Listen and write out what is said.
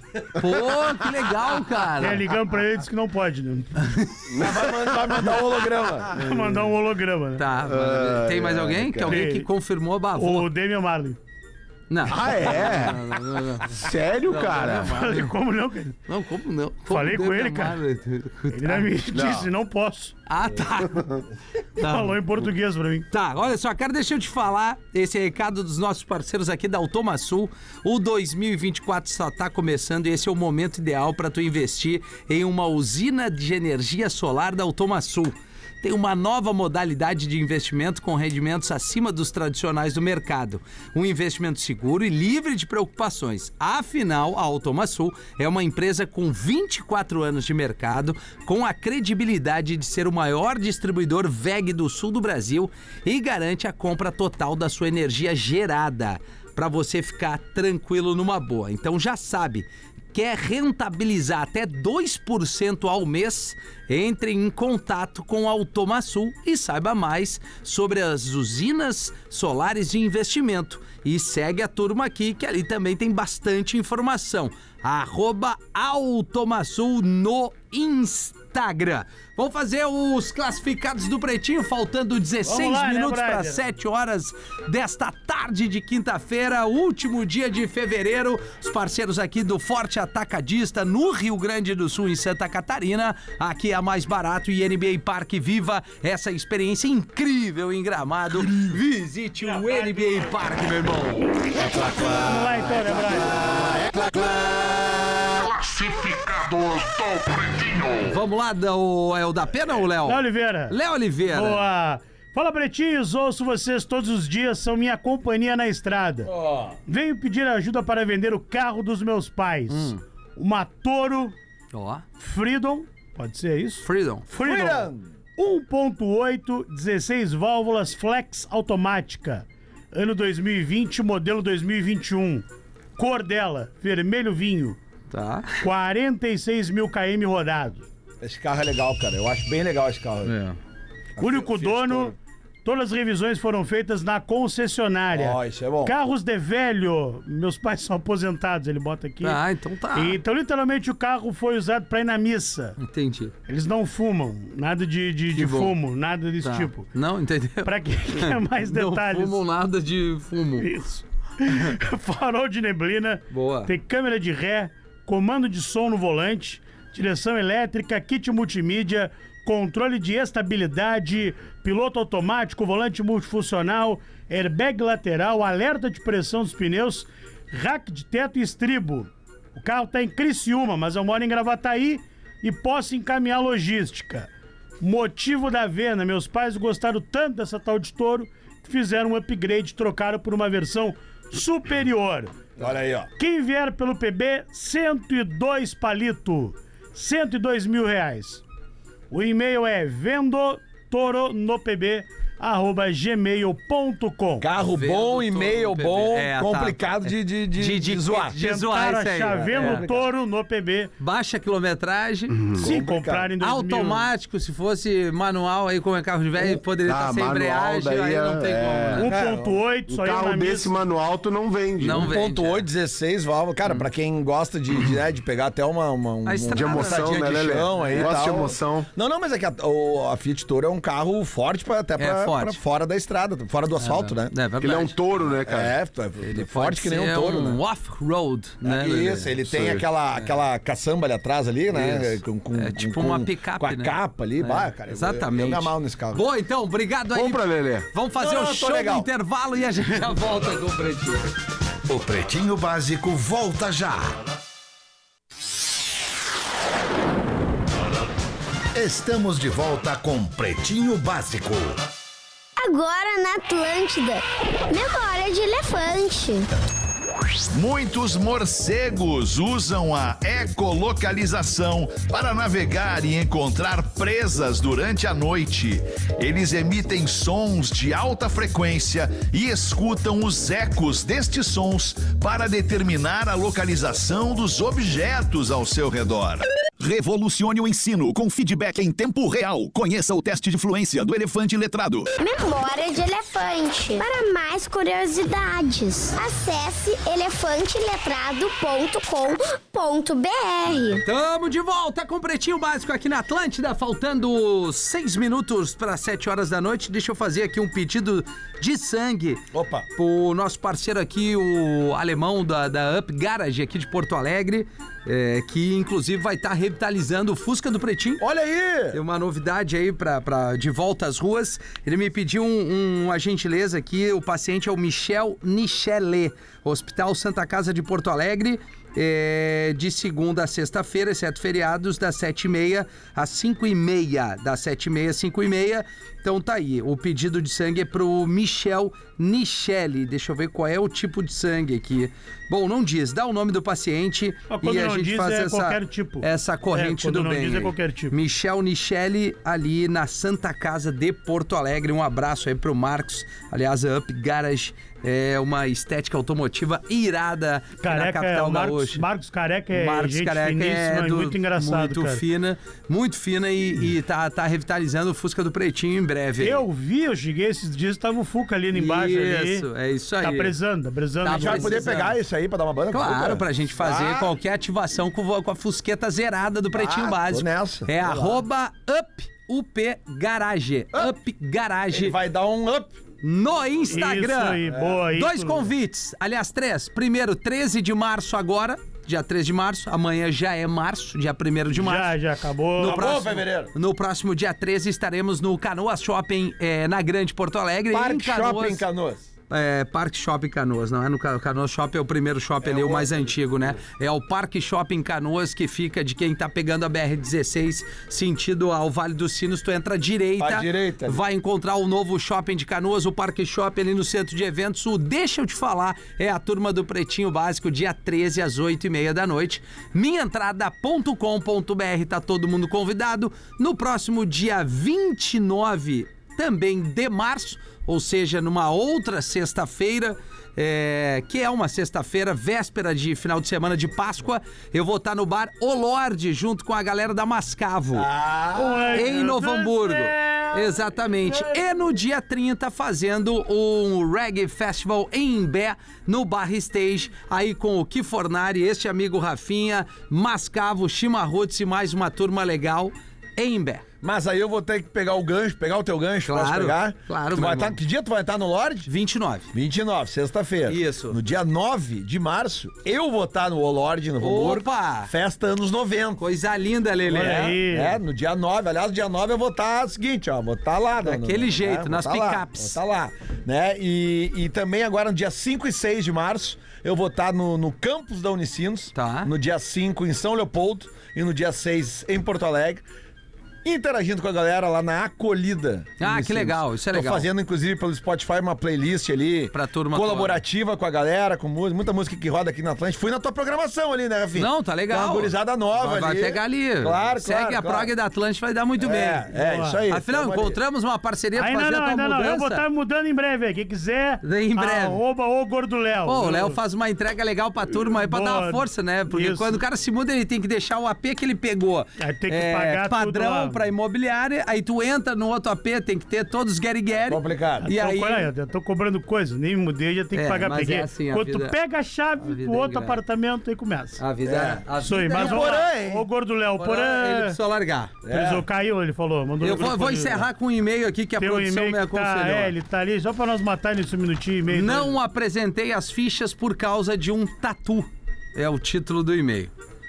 Pô, que legal, É, cara. ligamos pra ele, disse que não pode, né? Vai mandar, vai mandar um holograma. Mandar um holograma, né? Tá, mano, tem mais alguém? Tem alguém que Tem. confirmou a bavô. O Damian Marley. Não. Ah, é? Não, não, não. Sério, cara? Falei, como não, cara? Não, como não? Como Falei com deve ele, cara. amar? Ele não me disse, não posso. Ah, tá. tá. Falou em português pra mim. Tá, olha só, cara, deixa eu te falar esse recado dos nossos parceiros aqui da Automaçul. O 2024 só tá começando e esse é o momento ideal para tu investir em uma usina de energia solar da Automaçul. Tem uma nova modalidade de investimento com rendimentos acima dos tradicionais do mercado. Um investimento seguro e livre de preocupações. Afinal, a Automaçul é uma empresa com 24 anos de mercado, com a credibilidade de ser o maior distribuidor VEG do sul do Brasil e garante a compra total da sua energia gerada para você ficar tranquilo numa boa. Então já sabe, quer rentabilizar até 2% ao mês? Entre em contato com a Automaçul e saiba mais sobre as usinas solares de investimento. E segue a turma aqui, que ali também tem bastante informação. Arroba Automaçul no Instagram. Vamos fazer os classificados do Pretinho, faltando 16 Vamos lá, né, minutos para Brian? 7 horas desta tarde de quinta-feira, último dia de fevereiro. Os parceiros aqui do Forte Atacadista no Rio Grande do Sul, em Santa Catarina. Aqui é a mais barato e NBA Parque Viva. Essa experiência incrível em Gramado. Visite o NBA Parque, meu irmão. Vamos lá então, né, Brian? Classificados do Pretinho. Vamos lá, da- o- é o da pena ou o Léo? Léo Oliveira. Léo Oliveira. Boa. Fala, pretinhos. Ouço vocês todos os dias, são minha companhia na estrada. Venho pedir ajuda para vender o carro dos meus pais. Uma Toro Ó, Freedom. Pode ser isso? Freedom. Freedom. 1.8, 16 válvulas flex automática. Ano 2020, modelo 2021. Cor dela, um. vermelho vinho. Tá. 46 mil km rodado. Esse carro é legal, cara. Eu acho bem legal esse carro. Único dono. Todas as revisões foram feitas na concessionária. Ó, isso é bom. Carros de velho. Meus pais são aposentados, ele bota aqui. Ah, então tá. Então, literalmente, o carro foi usado pra ir na missa. Entendi. Eles não fumam, nada de, de, de bom. fumo, nada desse Tá. tipo. Não, entendeu? Pra quem quer mais detalhes. Não fumam nada de fumo. Isso. Farol de neblina. Boa. Tem câmera de ré, comando de som no volante, direção elétrica, kit multimídia, controle de estabilidade, piloto automático, volante multifuncional, airbag lateral, alerta de pressão dos pneus, rack de teto e estribo. O carro tá em Criciúma, mas eu moro em Gravataí e posso encaminhar logística. Motivo da venda, meus pais gostaram tanto dessa tal de touro que fizeram um upgrade, trocaram por uma versão superior. Olha aí, ó. Quem vier pelo PB, 102 palito, 102 mil reais. O e-mail é vendotoronopb, arroba gmail.com. Carro Vendo bom, tudo, e-mail PB. bom, É, tá. complicado de, de, de, De- de, de- zoar. de- zoar Tentaram isso aí, achar é. Vendo É. Touro no PB, Baixa quilometragem. se comprarem em 2000. Automático, se fosse manual, aí como é carro de velho, poderia Ah, estar sem manual, embreagem, daí aí é- não tem é. como. Né? 1.8, Um só ia na carro desse missa. manual tu não vende. né? Não vende. 1.8, 16 válvulas. Cara, pra quem gosta de, de, né, de pegar até uma, uma um, A estrada. De emoção, passadinha né, de Lelê? chão aí e Gosto de tal. emoção. Não, não, mas é que a, o- a Fiat Toro é um carro forte pra, até pra, É forte. pra fora da estrada, fora do asfalto, né? É verdade. Ele é um touro, né, cara? É, ele é forte que nem um touro, né? É off-road, né? Lelê? É. Isso, ele tem aquela, aquela caçamba ali atrás ali, né? Isso. Com, com- É tipo com- uma picape, Com a né? capa ali, É, bah, cara. eu- Exatamente. Eu, eu me amarro nesse carro. Boa, então, obrigado aí. Compra, Lelê. Vamos fazer Não, o não, tô show do legal. intervalo e a gente já volta com o Pretinho. É. O Pretinho Básico volta já. Estamos de volta com Pretinho Básico. Agora na Atlântida. Memória de elefante. Muitos morcegos usam a ecolocalização para navegar e encontrar presas durante a noite. Eles emitem sons de alta frequência e escutam os ecos destes sons para determinar a localização dos objetos ao seu redor. Revolucione o ensino com feedback em tempo real. Conheça o teste de fluência do elefante letrado. Memória de elefante. Para mais curiosidades, acesse elefanteletrado.com.br. Tamo de volta com o Pretinho Básico aqui na Atlântida, faltando seis minutos para sete horas da noite. Deixa eu fazer aqui um pedido de sangue. Opa. O nosso parceiro aqui, o alemão da, da Up Garage aqui de Porto Alegre, é, que inclusive vai estar revitalizando o Fusca do Pretinho. Olha É. aí! Tem uma novidade aí pra, pra, de volta às ruas. Ele me pediu um, um- uma gentileza aqui. O paciente é o Michel Nichelet, Hospital Santa Casa de Porto Alegre. é, de segunda a sexta-feira, exceto feriados, das 7h30 às 5h30. Das 7h30 às 5h30. Então tá aí. O pedido de sangue é pro Michel Nichele. Deixa eu ver qual é o tipo de sangue aqui. Bom, não diz. Dá o nome do paciente Mas quando e a não gente diz, faz é essa, qualquer tipo. essa corrente É, quando do não bem. diz, é aí. qualquer tipo. Michel Nichelle ali na Santa Casa de Porto Alegre. Um abraço aí pro Marcos. Aliás, a Up Garage é uma estética automotiva irada na Careca é capital o Marcos, gaúcha. Marcos Careca é Marcos gente Careca finíssima é e do- muito engraçado, muito cara. fina, muito fina e, e tá, tá revitalizando o Fusca do Pretinho em breve. aí. Eu vi, eu cheguei esses dias, tava o Fuca ali embaixo. Isso, ali. é isso Tá aí. prezando, tá prezando. Tá Tá A gente vai poder precisando. pegar isso aí pra dar uma banda? Claro, Cuba? pra gente fazer Ah, qualquer ativação com, vo- com a fusqueta zerada do Pretinho Ah, tô Básico. nessa. É Tô lá. arroba up, up garage. Up, garage Ele vai dar um up. no Isso Instagram. É. aí, boa aí. Dois Tulo. convites, aliás, três. Primeiro, 13 de março agora, dia 13 de março. Amanhã já é março, dia 1 de março. Já, é. já acabou. No Acabou, próximo, fevereiro. no próximo dia 13 estaremos no Canoas Shopping, eh, na Grande Porto Alegre. em Park Canoas, Shopping Canoas. é, Parque Shopping Canoas, não é no Ca- Canoas Shopping, é o primeiro shopping ali, o mais antigo, né? É o Parque Shopping Canoas que fica de quem tá pegando a BR-16 sentido ao Vale dos Sinos, tu entra à direita, À direita, ali. vai encontrar o novo shopping de Canoas, o Parque Shopping ali no centro de eventos, o Deixa Eu Te Falar, é a turma do Pretinho Básico, dia 13 às 8 e meia da noite, minhaentrada.com.br, tá todo mundo convidado, no próximo dia 29... também de março, ou seja, numa outra sexta-feira, é, que é uma sexta-feira, véspera de final de semana de Páscoa, eu vou estar no bar O Lorde junto com a galera da Mascavo em Novo Hamburgo. Exatamente. E no dia 30, fazendo um Reggae Festival em Imbé, no Bar Stage, aí com o Kifornari, este amigo Rafinha, Mascavo, Chimarruts e mais uma turma legal em Imbé. Mas aí eu vou ter que pegar o gancho, pegar o teu gancho, posso Claro, pegar? claro, tu meu vai tá, irmão. Que dia tu vai estar no Lorde? 29. 29, sexta-feira. Isso. No dia 9 de março, eu vou estar no O Lorde, no Hamburgo. Opa! Festa anos 90. Coisa linda, Lelê. Olha aí. É, no dia 9. Aliás, no dia 9 eu vou estar o seguinte, ó. Vou estar lá. no- Daquele no- jeito, vou nas tá lá, picapes. vou estar lá. Né? E, e também agora no dia 5 e 6 de março, eu vou estar no, no campus da Unicinos. Tá. No dia 5 em São Leopoldo e no dia 6 em Porto Alegre. Interagindo com a galera lá na acolhida. Ah, Unicinos. que legal, isso é legal. Tô fazendo, inclusive, pelo Spotify, uma playlist ali. Pra turma Colaborativa com a galera, com música, muita música que roda aqui na Atlântica. Fui na tua programação ali, né, Rafinha? Não, tá legal. Tem uma gurizada nova vai, ali. Vai pegar ali. Claro, Segue claro, a claro. prog da Atlântica, vai dar muito É, bem. é, isso aí. Afinal, Tamo ali. encontramos uma parceria pra Ainda fazer não, a tua ainda não. Eu vou mudança. estar mudando em breve. aí. Quem quiser. Em breve. Arroba o Gordo Léo. Pô, o Léo faz uma entrega legal pra turma aí pra dar uma Boa. força, né? Porque Isso. quando o cara se muda, ele tem que deixar o AP que ele pegou. É, Aí tem que pagar tudo Padrão lá. pra imobiliária, aí tu entra no outro AP, tem que ter todos os Gary Gary. Complicado. E aí. Então, qual é? Eu tô cobrando coisa, nem me mudei, já tem que É, pagar. mas Peguei. é assim, a Quando vida- tu pega a a chave pro vida é outro ingrata. apartamento, aí começa. A vida é. A Isso aí, vida mas é- vamos Porã, lá. É. hein? Ô, Gordo Léo, o Ele Porã. precisou largar. É. Precisou, caiu, ele falou. Mandou Eu no vou, grupo vou ali. encerrar com um e-mail aqui que a Tem um produção e-mail me que tá, aconselhou. é, ele tá ali só pra nós matar nesse minutinho e meio. Não apresentei as fichas por causa de um tatu. É o título do e-mail.